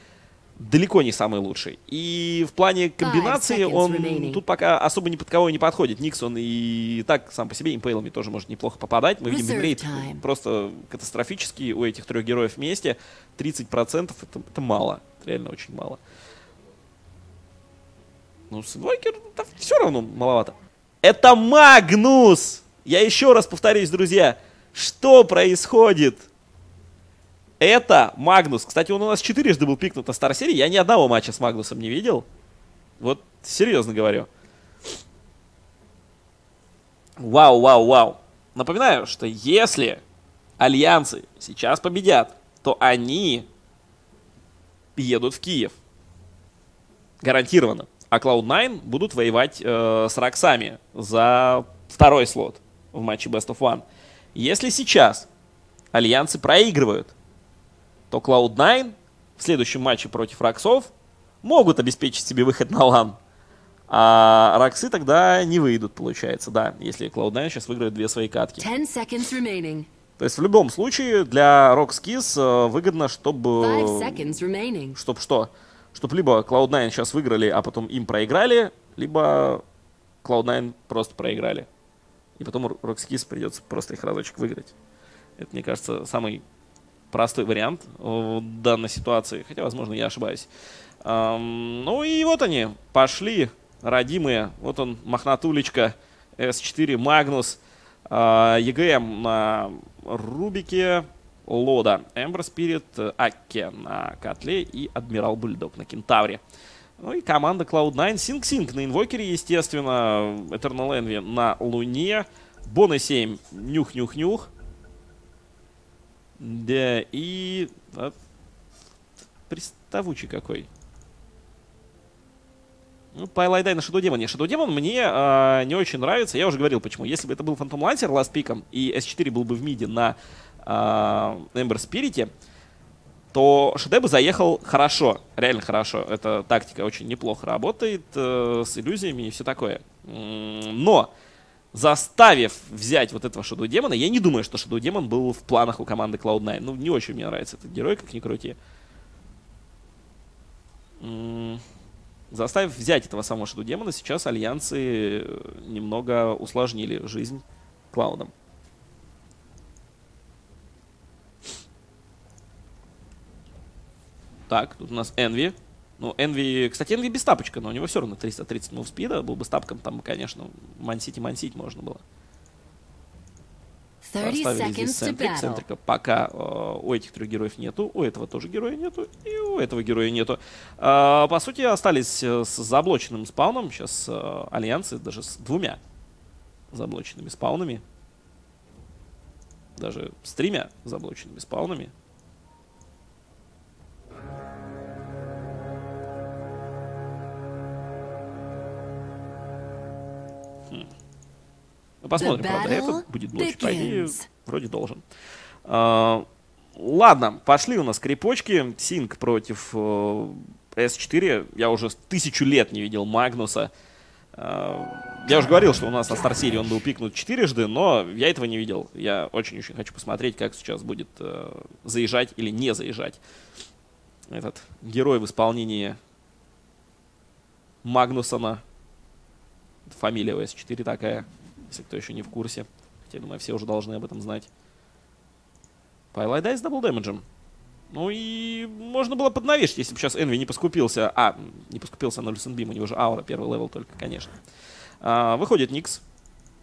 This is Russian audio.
далеко не самый лучший. И в плане комбинации seconds он remaining. тут пока особо ни под кого не подходит. Никс он и так сам по себе импейлами тоже может неплохо попадать. Мы видим time. просто катастрофический у этих трех героев вместе. 30% это, это мало. Это реально очень мало. Ну, с Инвокер все равно маловато. Это Магнус! Я еще раз повторюсь, друзья. Что происходит? Это Магнус. Кстати, он у нас четырежды был пикнут на Стар серии. Я ни одного матча с Магнусом не видел. Вот серьезно говорю. Вау, вау, вау. Напоминаю, что если альянсы сейчас победят, то они едут в Киев. Гарантированно. А Cloud9 будут воевать э, с Роксами за второй слот в матче Best of One. Если сейчас альянсы проигрывают, то Cloud9 в следующем матче против Роксов могут обеспечить себе выход на лан. А Роксы тогда не выйдут, получается, да, если Cloud9 сейчас выиграет две свои катки. 10 seconds remaining. То есть в любом случае для Rockskis э, выгодно, чтобы... 5 seconds remaining. Чтоб что? Чтоб либо Cloud9 сейчас выиграли, а потом им проиграли, либо Cloud9 просто проиграли. И потом Rockskis придется просто их разочек выиграть. Это, мне кажется, самый простой вариант в данной ситуации. Хотя, возможно, я ошибаюсь. Ам, ну и вот они, пошли, родимые. Вот он, Мохнатулечка, S4, Магнус, а, ЕГМ на Рубике, Лода, Эмбер Спирит, Акке на Котле и Адмирал Бульдог на Кентавре. Ну и команда Cloud9, Синг Синг на Инвокере, естественно, Eternal Envy на Луне, Боны 7, Нюх-Нюх-Нюх. Да, и... а, приставучий какой. Ну, Пайлайдай на Shadow Demon. Shadow Demon мне а, не очень нравится. Я уже говорил, почему. Если бы это был Phantom Lancer ласт пиком, и S4 был бы в миде на а, Ember Spirit, то ШД бы заехал хорошо, реально хорошо. Эта тактика очень неплохо работает э, с иллюзиями и все такое. Но заставив взять вот этого Shadow Демона, я не думаю, что Shadow Демон был в планах у команды Cloud9. Ну, не очень мне нравится этот герой, как ни крути. Заставив взять этого самого Shadow Демона, сейчас альянсы э, немного усложнили жизнь Клаудам. Так, тут у нас Энви. Ну, Энви, кстати, Энви без тапочка, но у него все равно 330 мув спида. Был бы с тапком, там, конечно, мансить и мансить можно было. 30 Поставили здесь центрик. Центрика пока э, у этих трех героев нету, у этого тоже героя нету, и у этого героя нету. А, по сути, остались э, с заблоченным спауном. Сейчас э, альянсы даже с двумя заблоченными спаунами. Даже с тремя заблоченными спаунами. Ну, посмотрим, правда, этот будет блочить. По идее, вроде должен. А, ладно, пошли у нас крепочки. Синг против э, S4. Я уже тысячу лет не видел Магнуса. А, я уже говорил, что у нас на Стар-серии он был пикнут четырежды, но я этого не видел. Я очень-очень хочу посмотреть, как сейчас будет э, заезжать или не заезжать этот герой в исполнении Магнусона. Фамилия у S4 такая, если кто еще не в курсе. Хотя, я думаю, все уже должны об этом знать. Пайлайдай с дабл дэмэджем. Ну и можно было поднавешить, если бы сейчас Энви не поскупился. А, не поскупился на Люсен Бим, у него же аура, первый левел только, конечно. А, выходит Никс